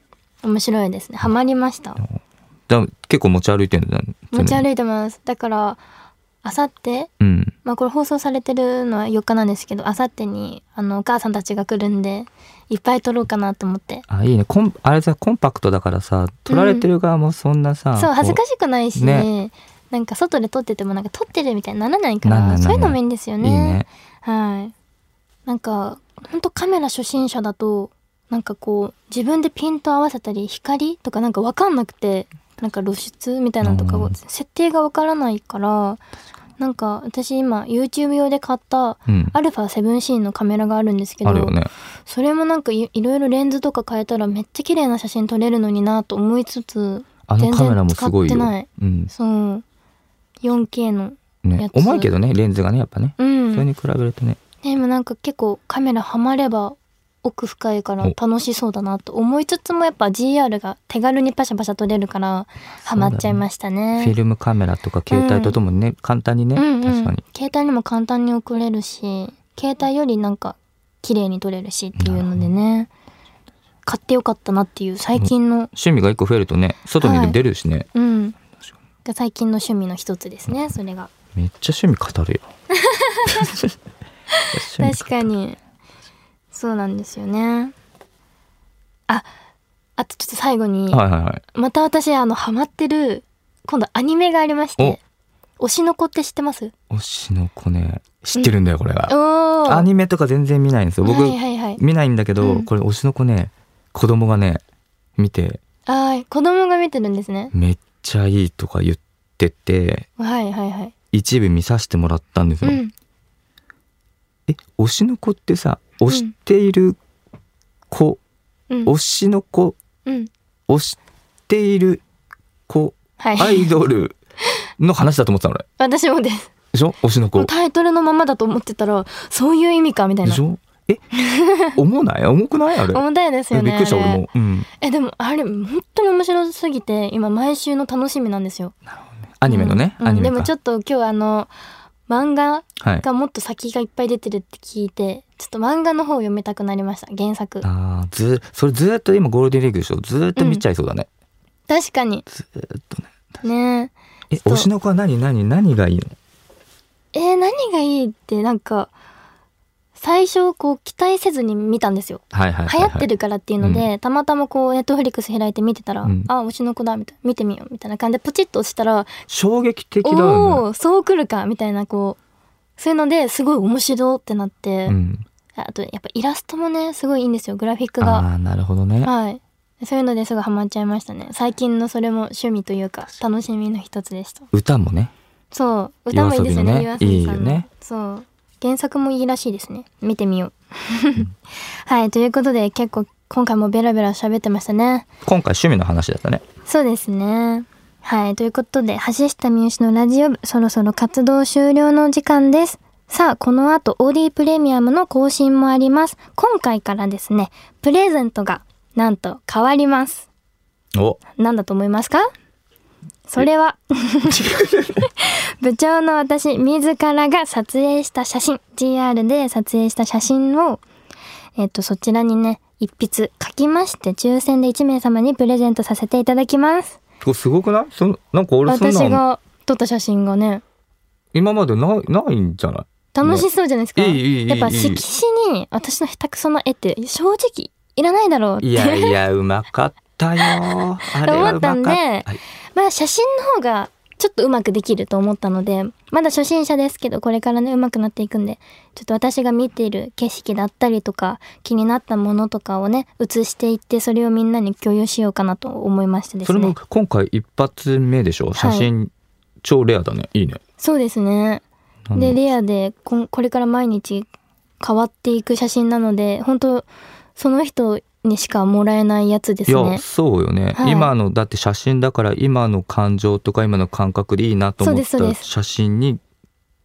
面白いですねハマりましただ結構持ち歩いてるんだね持ち歩いてますだからあさってうんまあこれ放送されてるのは4日なんですけどあさってにあのお母さんたちが来るんでいっぱい撮ろうかなと思ってあいいねコンあれさコンパクトだからさ撮られてる側もそんなさ、そう恥ずかししくないし、ねなんか外で撮っててもなんか撮ってるみたいにならないからなんないなんないそういうのもいいんですよね。いいねはいなんかほんとカメラ初心者だとなんかこう自分でピント合わせたり光とかなんか分かんなくてなんか露出みたいなのとかうをん設定が分からないからなんか私今 YouTube 用で買ったうん、あ α7C のカメラがあるんですけど、るよねそれもなんかいいろいろレンズとか変えたらめっちゃ綺麗な写真撮れるのになと思いつつあのカメラもすごいよ。全然使ってうん。そう 4K のやねつ。重いけどね、レンズがね、やっぱね。うそれんに比べるとね。でもなんか結構カメラハマれば奥深いからお楽しそうだなと思いつつもやっぱ GR が手軽にパシャパシャ撮れるからハマっちゃいましたフねィルムカメラとか携帯とともにね、簡単にね、うんうん確かに。携帯にも簡単に送れるし携帯よりなんか綺麗に撮れるしっていうのでね買ってよかったなっていう最近の趣味が一個増えるとね、外にでも出るしね、うん確かが最近の趣味の一つですねそれがめっちゃ趣味 語るよ。確かに。にそうなんですよねああとちょっと最後に、はいはいはい。また私あのハマってる今度アニメがありまして「推しの子」って知ってます推しの子ね、知ってるんだよ、これが。おーアニメとか全然見ないんですよ。僕、はいはいはい見ないんだけど、うんこれ推しの子ね、子供がね、見て、あー子供が見てるんですねめっちゃいいとか言ってて、はいはいはい一部見させてもらったんですうよ。んえ推しの子ってさ推している子、うん推しの子うん推している子はい、アイドルの話だと思ってたの俺私もですでしょ推しのも子うタイトルのままだと思ってたらそういう意味かみたいでなしょえ 重ない重くないあれ重たいですよえびねっくりしたあれ俺も、うん、えでもあれ本当に面白すぎて今毎週の楽しみなんですよアニメのね、うんアニメでかもちょっと今日あの漫画はいがもっと先がいっぱい出てるって聞いてちょっと漫画の方を読みたくなりました原作あーずそれずーっと今ゴールデンウィークでしょずーっと見ちゃいそうだね、確かにずーっとねねえそう推しの子は何何何がいいのえー、何がいいってなんか最初こう期待せずに見たんですよ。はいは流いはい、行はい。ってるからっていうので、たまたまこうネットフリックス開いて見てたら、うんあ推しの子だみたいな見てみようみたいな感じでポチッと押したら、衝撃的だおよね。おそう来るかみたいなこうそういうのですごい面白ってなって、うん、あとやっぱイラストもねすごいいいんですよグラフィックがああー、なるほどね。はいそういうのですぐハマっちゃいましたね最近のそれも趣味というか楽しみの一つでした歌もね。そう歌もいいですよね夜岩遊びのね崎さんのいいよねそう原作もいいらしいですね見てみよう はいということで結構今回もベラベラ喋ってましたね今回趣味の話だったね。そうですね。はい。ということで、橋下美由のラジオ部、そろそろ活動終了の時間です。さあ、この後、OD プレミアムの更新もあります。今回からですね、プレゼントが、なんと変わります。おなんだと思いますかそれは部長の私自らが撮影した写真 GR で撮影した写真を、えっと、そちらにね一筆書きまして抽選で1名様にプレゼントさせていただきますこれすごくないそんなんか俺そん私なんが撮った写真がね今までないないんじゃない楽しそうじゃないですか、ねいいいいいいやっぱ色紙に私の下手くそな絵って正直いらないだろうっていやいや、うまかっ たよ。あれはう思っまかったんた。ではい まあ写真の方がちょっとうまくできると思ったのでまだ初心者ですけどこれからねうまくなっていくんでちょっと私が見ている景色だったりとか気になったものとかをね写していってそれをみんなに共有しようかなと思いましてですそれねも今回一発目でしょ写真、超レアだね。いいね。そうですねなんだでレアでこんこれから毎日変わっていく写真なので本当その人にしかもらえないやつですいねやそうよね、はい今のだって写真だから今の感情とか今の感覚でいいなと思っそうですそうたです写真に